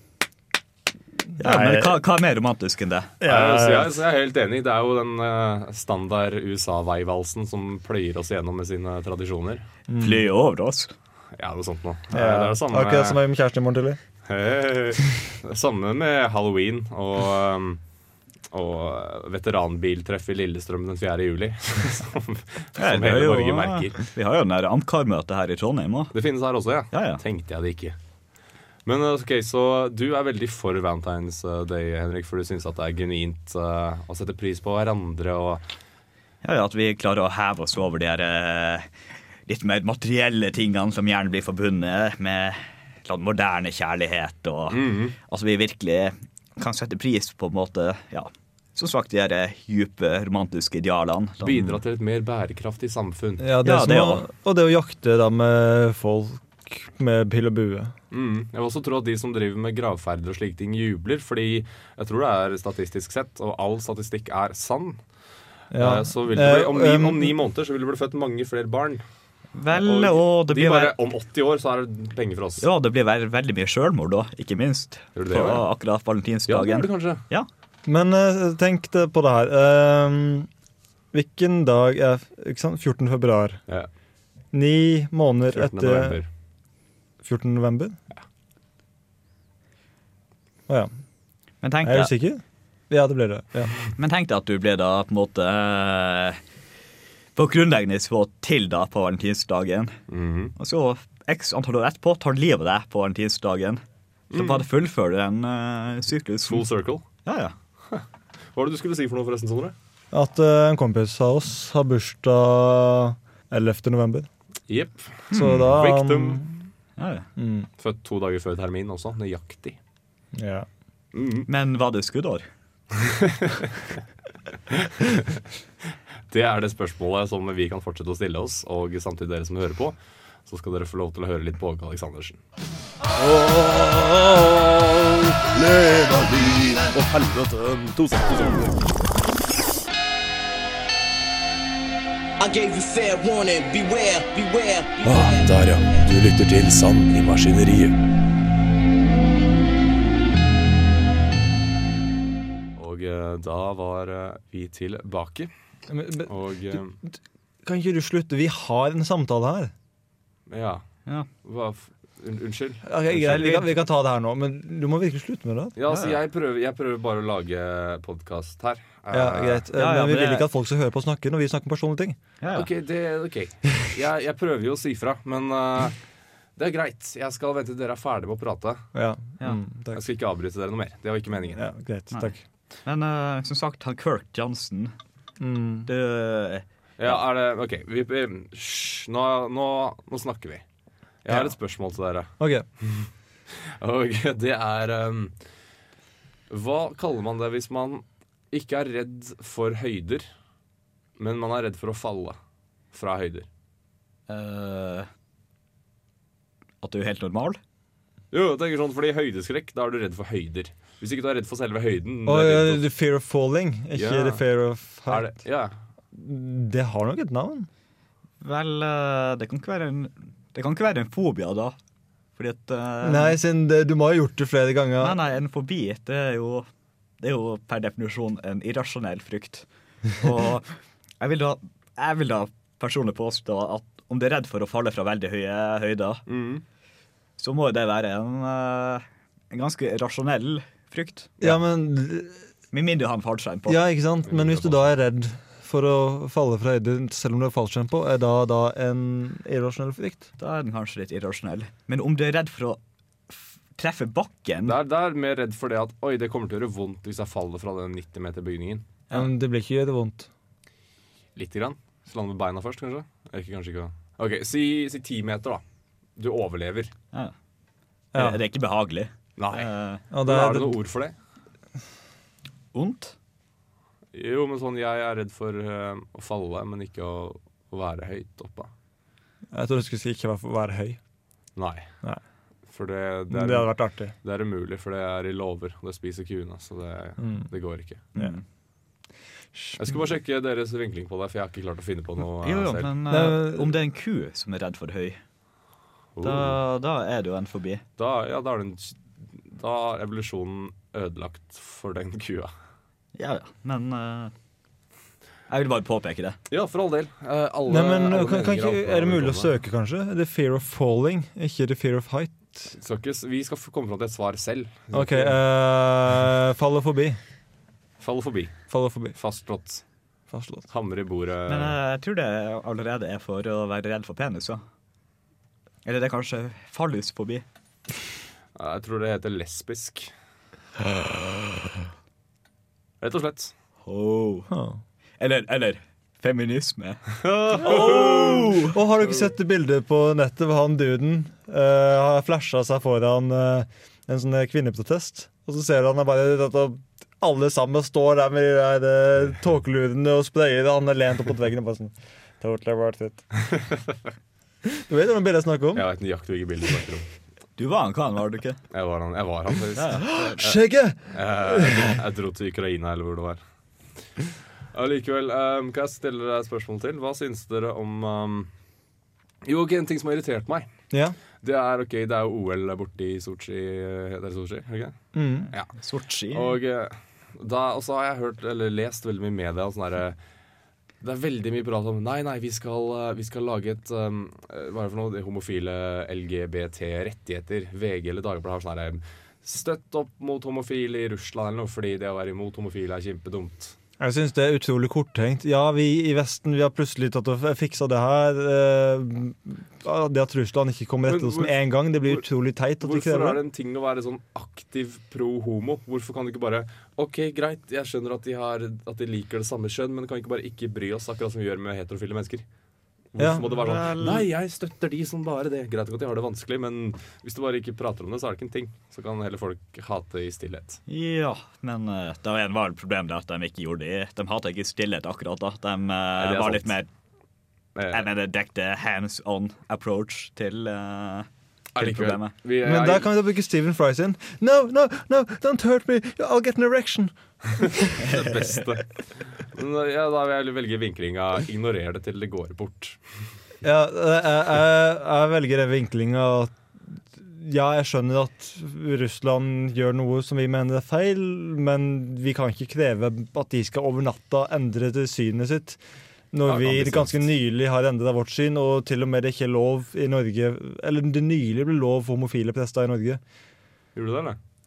Ja, Nei. men hva, hva er mer romantisk enn det? Eh, Så jeg, så jeg er helt enig. Det er jo den eh, standard USA-veivalsen som pløyer oss gjennom med sine tradisjoner. Flyet over oss. Ja, noe sånt noe. Eh, Det er det samme, Akkurat som jeg var med kjæresten i morgen tidlig. Hei. Det samme med halloween og, um, og veteranbiltreff i Lillestrøm den 4. juli. Som, Ja, som det er hele jo- Norge merker. Vi har jo den der Amcar-møtet her i Trondheim òg. Det finnes her også, ja. Ja, ja. Tenkte jeg det ikke. Men eh, ok, så du er veldig for Valentine's eh, Day, Henrik, for du syns at det er genuint eh, å sette pris på hverandre og Ja, ja, at vi klarer å heve oss over de her eh, litt mer materielle tingene som gjerne blir forbundet med sånn moderne kjærlighet. Og, Mm. Altså vi virkelig kan sette pris på en måte, ja, som sagt, de her eh, dype romantiske idealene. Sånn- bidra til et mer bærekraftig samfunn. Ja, det Ja, som det å, også. og det å jakte da med folk med pil og bue. Mm. Jeg vil også tro at de som driver med gravferder og slike ting, jubler, fordi jeg tror det er statistisk sett, og all statistikk er sann, Ja. eh, så vil det bli, om, ni, Eh, om ni måneder så vil det bli født mange flere barn. Vel, og det de blir, bare, bare... om 80 år så er det penger for oss. ja, det blir vel- veldig mye sjølmord da, ikke minst. Gjør det det, på ja? akkurat Ja, det valentinsdagen. gjør det kanskje. Ja. Men eh, tenk det på det her. Ehm, hvilken dag er ikke sant? 14. februar? Ja, Ni måneder 14. etter november. 14. november? Å ja. Men tenk Er deg- du sikker? Ja, det ble det. Ja. Men tenk deg at du ble da på en måte eh, på grunnleggende nivå til da på valentinsdagen. Og så x antall år etterpå tar du livet av deg på valentinsdagen. Så bare fullfører du den uh, syklusen. Full circle. Ja, ja. Hva var det du skulle si for noe, forresten, Sondre? At eh, en kompis av oss har bursdag 11. november. Jepp. Så da um, Victim. ja, ja. Mm, Født to dager før termin også. Nøyaktig. ja. Men var det skuddår? Det er det spørsmålet som vi kan fortsette å stille oss, og samtidig dere som hører på, så skal dere få lov til å høre litt på Åge Aleksandersen. I gave you fair warning. Beware, beware, beware. Ah, der ja. Du lytter til Sand i maskineriet. Og eh, da var eh, vi tilbake, Men, men, og eh, kan ikke du slutte? Vi har en samtale her. ja. Ja. Hva f un unnskyld. Ok, greit, vi, kan, vi kan ta det her nå, men du må virkelig slutte med det. Ja, altså, jeg prøver, jeg prøver bare å lage podkast her. Eh, Ja, greit. Eh, Ja, ja, men vi vil men det- ikke at folk skal høre på oss snakke når vi snakker om personlige ting. Ja, ja. Ok, det, ok. Jeg, jeg prøver jo å si fra, men eh, det er greit. Jeg skal vente til dere er ferdige med å prate. Ja, Ja. Mm, takk. Jeg skal ikke avbryte dere noe mer. Det var ikke meningen. ja greit. Nei. Takk. Men eh, som sagt, han Kirk Johnson eh, Mm. det, Ja, er det OK. Vi, eh, hysj, nå, nå, nå snakker vi. Jeg har et spørsmål til dere. Ok. Og det er ehm, Hva kaller man det hvis man ikke er redd for høyder, men man er redd for å falle fra høyder? eh, At du er helt normal? Jo, jeg tenker sånn, fordi høydeskrekk, da er du redd for høyder. Hvis ikke du er redd for selve høyden du Og er eh, redd The Fear of Falling, ikke Ja. The Fear of for- er det, Height. ja. Det har nok et navn. Vel, eh, det kan ikke være en Det kan ikke være en fobia, da. Fordi at eh, Nei, siden det, du må ha gjort det flere ganger. Nei, nei, en fobi det er, jo, det er jo per definisjon en irrasjonell frykt. Og jeg vil da, jeg vil da personlig påstå at om du er redd for å falle fra veldig høye høyder, så må jo det være en, eh, en ganske rasjonell frykt. Ja, men Med mindre du har en fallskjerm på. Ja, ikke sant? Men hvis du da er redd for å falle fra høyden, selv om du har fallskjerm på, er da, da en irrasjonell frykt? Da er den kanskje litt irrasjonell. Men om du er redd for å f- treffe bakken Det er, det er mer redd for det at Oi, det kommer til å gjøre vondt hvis jeg faller fra den 90 meter bygningen. Ja. Men det blir ikke gjøre vondt. Lite grann. Så lande med beina først, kanskje? Eller ikke, kanskje ikke. OK, si, si 10 meter, da. Du overlever. ja. Ja. Det er ikke behagelig. Nei. Eh, Ja, det, Men er er, det noe ord for det? vondt? Jo, men sånn, jeg er redd for eh, å falle, men ikke å, å være høyt oppe. jeg tror du skulle si ikke være, være høy. Nei. Nei. For det, Det det, hadde er, vært artig. det er umulig, for det er i låver, og det spiser kuene. Så det, Mm. det går ikke. Ja. Mm. Jeg skulle bare sjekke deres vinkling på det, for jeg har ikke klart å finne på noe eh, Jo, jo, selv. men Det er- eh, om det er en ku som er redd for høy Oh. Da, da er det jo en forbi. Da, ja, da, er den, da er evolusjonen ødelagt for den kua. Ja, ja. Men eh, jeg vil bare påpeke det. Ja, for all del. Eh, alle, Nei, men alle kan, kan meninger ikke, alt Er det mulig å velkomne. søke, kanskje? The fear of falling, ikke the fear of height. Skal ikke, s- vi skal f- komme fram til et svar selv. OK. Uh, faller forbi. Fall forbi. Faller forbi. Fastslått. Fastslått. Hammer i bordet. Men eh, jeg tror det allerede er for å være redd for penis, ja. Eller det er kanskje fallus forbi. Jeg tror det heter lesbisk. Rett og slett. Oh. Eller, eller feminisme. Og har du ikke sett bildet på nettet hvor han duden eh, har flasha seg foran eh, en sånn eh, kvinneprotest? Og så ser du han er bare at alle sammen står der med de der eh, tåkelurene og sprayer, og han er lent opp mot veggen og bare sånn Totally worth it. Du vet hvilket bilde jeg snakker om? Jeg veit nøyaktig hvilke bilder du snakker om. Du var en kan, var du ikke? Jeg var han, jeg var han faktisk. Eh, Skjegget! Jeg, jeg dro til Ukraina, eller hvor det var. Allikevel, um, kan jeg stille deg et spørsmål til? Hva syns dere om um, Jo, ok, en ting som har irritert meg. Ja. Det er ok, det er jo OL der borte i Sotsji. Heter det Sotsji? er det ikke det? Sort ski. Og eh, da, og så har jeg hørt, eller lest veldig mye i media om sånn derre- Det er veldig mye prat om Nei, nei, vi skal, eh, vi skal lage et um, eh, Hva er det for noe? Det homofile LGBT-rettigheter. VG eller Dagbladet har sånn herre Støtt opp mot homofile i Russland eller noe, fordi det å være imot homofile er kjempedumt. Jeg syns det er utrolig korttenkt. Ja, vi i Vesten vi har plutselig tatt og f- fiksa det her. eh, Det at Russland ikke kommer etter Men oss med hvor- en gang, det blir hvor- utrolig teit. at de ikke Hvorfor gjør er det. det en ting å være sånn aktiv pro homo? Hvorfor kan du ikke bare OK, greit, jeg skjønner at de, har, at de liker det samme kjønn, men kan vi ikke bare ikke bry oss, akkurat som vi gjør med heterofile mennesker? Hvorfor Ja, må det være sånn vel- Nei, jeg støtter de som bare det. Greit nok at de har det vanskelig, men hvis du bare ikke prater om det, så er det ikke en ting. Så kan heller folk hate i stillhet. Ja, men uh, det var en var problem det at de ikke gjorde det. De hadde ikke stillhet akkurat da. De eh, det er var sant. litt mer Eh, jeg mener, direkte hands on approach til, eh, til allikevel, problemet. Vi, jeg, Men der kan vi da bruke Stephen Fry sin. No, no, no, don't hurt me, I'll get an erection. det beste. Men, eh, ja, da vil jeg velge vinklinga 'ignorer det til det går bort'. Ja, jeg, jeg, jeg velger den vinklinga at ja, jeg skjønner at Russland gjør noe som vi mener er feil, men vi kan ikke kreve at de skal over natta endre det synet sitt. Når Ja, vi ambisiøst. ganske nylig har endra vårt syn, og til og med det ikke er lov i Norge Eller det nylig ble lov for homofile prester i Norge. Gjorde du det, eller?